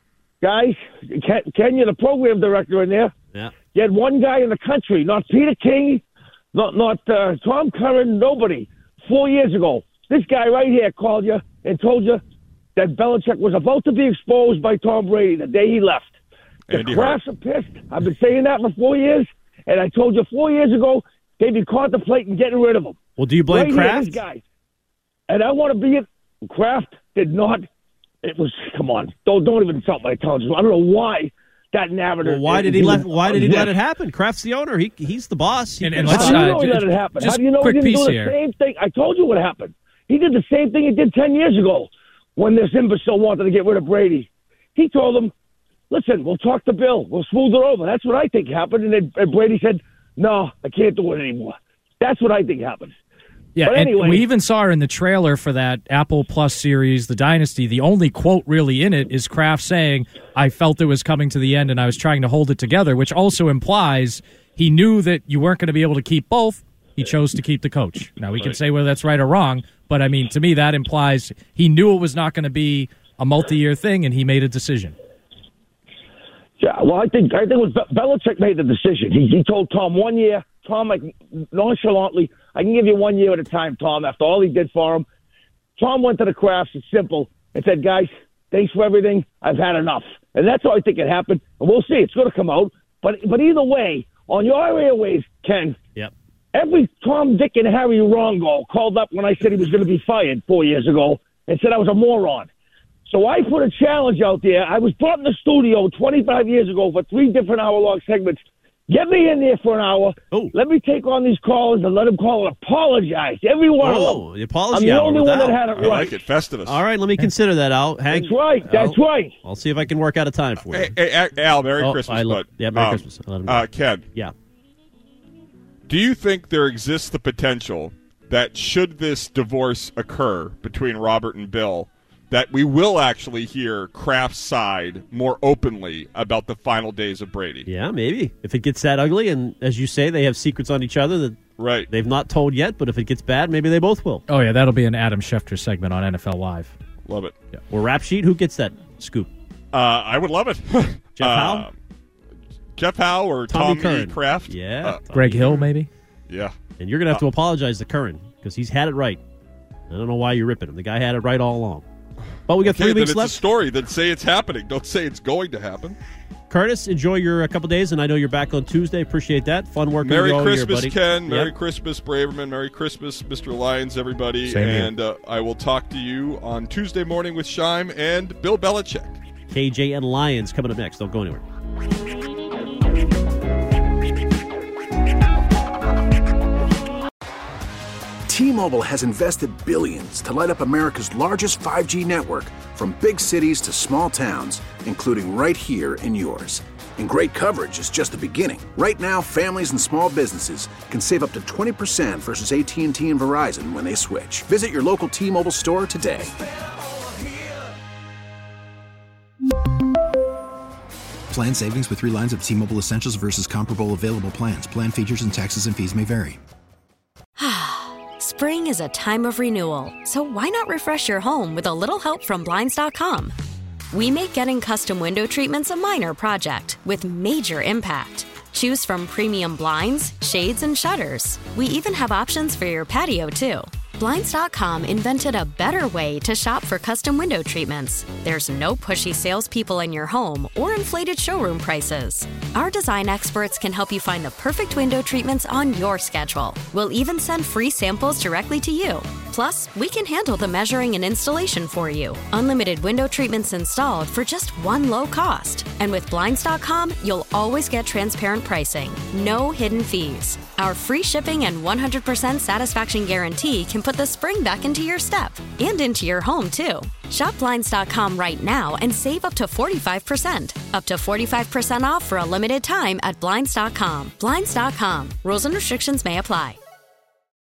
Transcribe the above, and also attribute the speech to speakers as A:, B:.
A: guys, Ken, Ken, you're the program director in there.
B: Yeah.
A: You had one guy in the country, not Peter King, not not uh, Tom Curran, nobody. Four years ago, this guy right here called you and told you that Belichick was about to be exposed by Tom Brady the day he left. The
C: Andy
A: Krafts are pissed. I've been saying that for four years, and I told you four years ago they'd be contemplating getting rid of him.
B: Well, do you blame
A: right here,
B: Kraft?
A: this guy. And I want to be it. Kraft did not. It was come on. Don't don't even insult my intelligence. I don't know why that narrative.
B: Well, why did he
A: even-
B: let Why did he
A: Yes.
B: let it happen? Kraft's the owner. He he's the boss. He
D: And-
B: can
D: and let's,
A: do you know he
D: ju-
A: let it happen?
D: just
A: How do you know
D: quick
A: he didn't
D: piece
A: do the
D: here.
A: same thing? I told you what happened. He did the same thing he did ten years ago when this imbecile wanted to get rid of Brady. He told him, "Listen, we'll talk to Bill. We'll smooth it over." That's what I think happened. And, then, and Brady said, "No, I can't do it anymore." That's what I think happened.
D: Yeah,
A: But
D: and
A: anyway-
D: we even saw her in the trailer for that Apple Plus series, The Dynasty. The only quote really in it is Kraft saying, "I felt it was coming to the end, and I was trying to hold it together," which also implies he knew that you weren't going to be able to keep both. He chose to keep the coach. Now we can say whether that's right or wrong, but I mean, to me, that implies he knew it was not going to be a multi-year thing, and he made a decision.
A: Yeah, well, I think I think it was Be- Belichick made the decision. He, he told Tom one year, Tom, like nonchalantly, I can give you one year at a time, Tom. After all he did for him, Tom went to the Krafts. It's simple and said, guys, thanks for everything. I've had enough, and that's how I think it happened. And we'll see. It's going to come out, but but either way, on your airways, Ken.
B: Yep.
A: Every Tom, Dick, and Harry Rongo called up when I said he was going to be fired four years ago and said I was a moron. So I put a challenge out there. I was brought in the studio 25 years ago for three different hour long segments. Get me in there for an hour.
B: Oh.
A: Let me take on these callers and let them call and apologize. Every one
B: Oh,
A: of
B: the
A: them.
B: apology
A: I'm the only one that had it
C: I
A: right.
C: like it. Festivus.
B: All right, let me consider that, Al. Hang,
A: That's right. That's
B: I'll-
A: right.
B: I'll see if I can work out a time for you.
C: Hey, hey, Al, Merry
B: Oh,
C: Christmas,
B: I lo-
C: bud.
B: yeah, Merry
C: Um,
B: Christmas. I let him go.
C: Uh, Ken,
B: yeah.
C: do you think there exists the potential that should this divorce occur between Robert and Bill, that we will actually hear Kraft's side more openly about the final days of Brady?
B: Yeah, maybe. If it gets that ugly, and as you say, they have secrets on each other that
C: Right.
B: they've not told yet, but if it gets bad, maybe they both will.
D: Oh yeah, that'll be an Adam Schefter segment on NFL Live.
C: Love it. Yeah.
B: Or rap sheet, who gets that scoop?
C: Uh, I would love it.
B: Jeff
C: Uh,
B: Howe?
C: Jeff Howe or
B: Tommy
C: Tommy Kraft?
B: Yeah.
C: Uh,
D: Greg Hill, maybe.
C: yeah.
B: And you're going to have to apologize to Curran because he's had it right. I don't know why you're ripping him. The guy had it right all along. But we got
C: Okay,
B: three
C: then
B: weeks
C: it's
B: left.
C: a story. Then say it's happening. Don't say it's going to happen.
B: Curtis, enjoy your uh, couple days, and I know you're back on Tuesday. Appreciate that. Fun working
C: Merry
B: with you year,
C: Christmas,
B: buddy.
C: Ken. Merry Christmas, Braverman. Merry Christmas, Mr. Lyons, everybody.
D: Same
C: and uh, I will talk to you on Tuesday morning with Shime and Bill Belichick.
B: KJ and Lyons coming up next. Don't go anywhere.
E: T-Mobile has invested billions to light up America's largest 5G network from big cities to small towns, including right here in yours. And great coverage is just the beginning. Right now, families and small businesses can save up to 20% versus AT&T and Verizon when they switch. Visit your local T-Mobile store today.
F: Plan savings with three lines of T Mobile Essentials versus comparable available plans. Plan features and taxes and fees may vary.
G: Spring is a time of renewal, so why not refresh your home with a little help from Blinds.com? We make getting custom window treatments a minor project with major impact. Choose from premium blinds, shades, and shutters. We even have options for your patio, too. Blinds.com invented a better way to shop for custom window treatments. There's no pushy salespeople in your home or inflated showroom prices. Our design experts can help you find the perfect window treatments on your schedule. We'll even send free samples directly to you. Plus, we can handle the measuring and installation for you. Unlimited window treatments installed for just one low cost. And with Blinds.com, you'll always get transparent pricing, no hidden fees. Our free shipping and 100% satisfaction guarantee can put the spring back into your step and into your home, too. Shop Blinds.com right now and save up to 45%. Up to 45% off for a limited time at Blinds.com. Blinds.com. Rules and restrictions may apply.